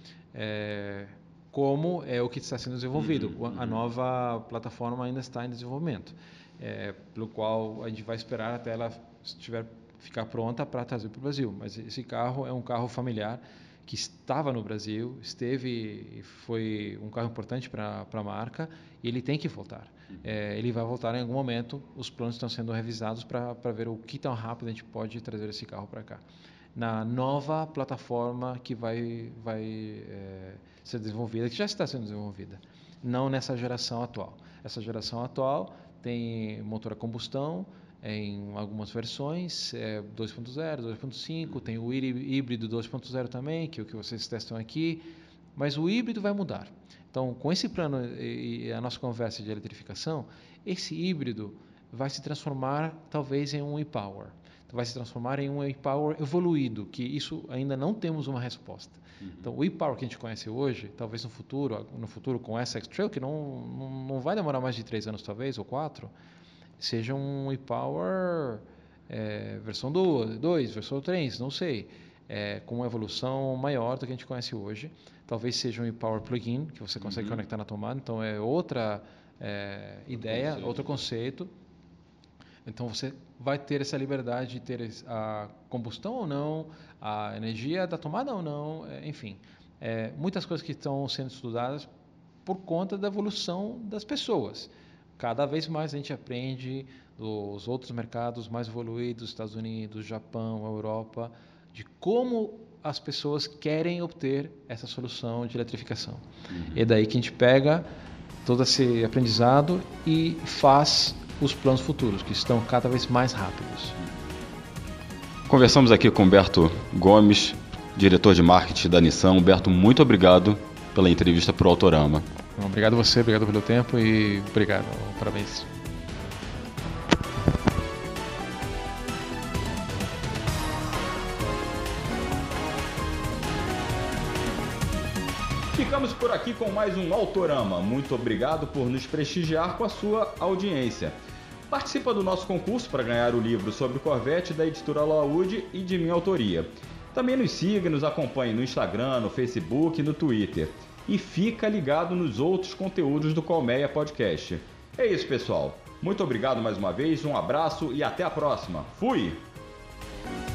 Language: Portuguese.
É, como é o que está sendo desenvolvido. Uhum, uhum. A nova plataforma ainda está em desenvolvimento, é, pelo qual a gente vai esperar até ela estiver ficar pronta para trazer para o Brasil. Mas esse carro é um carro familiar que estava no Brasil, esteve, foi um carro importante para a marca e ele tem que voltar. É, ele vai voltar em algum momento. Os planos estão sendo revisados para ver o que tão rápido a gente pode trazer esse carro para cá na nova plataforma que vai, vai é, ser desenvolvida, que já está sendo desenvolvida, não nessa geração atual. Essa geração atual tem motor a combustão, em algumas versões, é 2.0, 2.5, tem o híbrido 2.0 também, que é o que vocês testam aqui, mas o híbrido vai mudar. Então, com esse plano e a nossa conversa de eletrificação, esse híbrido vai se transformar talvez em um e-power. Então, vai se transformar em um e-power evoluído, que isso ainda não temos uma resposta. Uhum. Então, o e-power que a gente conhece hoje, talvez no futuro, no futuro com essa X-Trail, que não, não, vai demorar mais de três anos talvez, ou quatro, seja um e-power é, versão 2, versão 3, não sei, é, com uma evolução maior do que a gente conhece hoje. Talvez seja um e-power plugin, que você consegue uhum. conectar na tomada, então é outra é, ideia, conceito. outro conceito. Então você vai ter essa liberdade de ter a combustão ou não, a energia da tomada ou não, é, enfim. É, muitas coisas que estão sendo estudadas por conta da evolução das pessoas. Cada vez mais a gente aprende dos outros mercados mais evoluídos, Estados Unidos, Japão, Europa, de como as pessoas querem obter essa solução de eletrificação. Uhum. É daí que a gente pega todo esse aprendizado e faz os planos futuros, que estão cada vez mais rápidos. Conversamos aqui com Humberto Gomes, diretor de marketing da Nissan. Humberto, muito obrigado pela entrevista para o Autorama. Obrigado a você, obrigado pelo tempo e obrigado. Parabéns. Ficamos por aqui com mais um Autorama. Muito obrigado por nos prestigiar com a sua audiência. Participa do nosso concurso para ganhar o livro sobre Corvette da editora Laúde e de minha autoria. Também nos siga e nos acompanhe no Instagram, no Facebook e no Twitter e fica ligado nos outros conteúdos do Colmeia Podcast. É isso, pessoal. Muito obrigado mais uma vez, um abraço e até a próxima. Fui!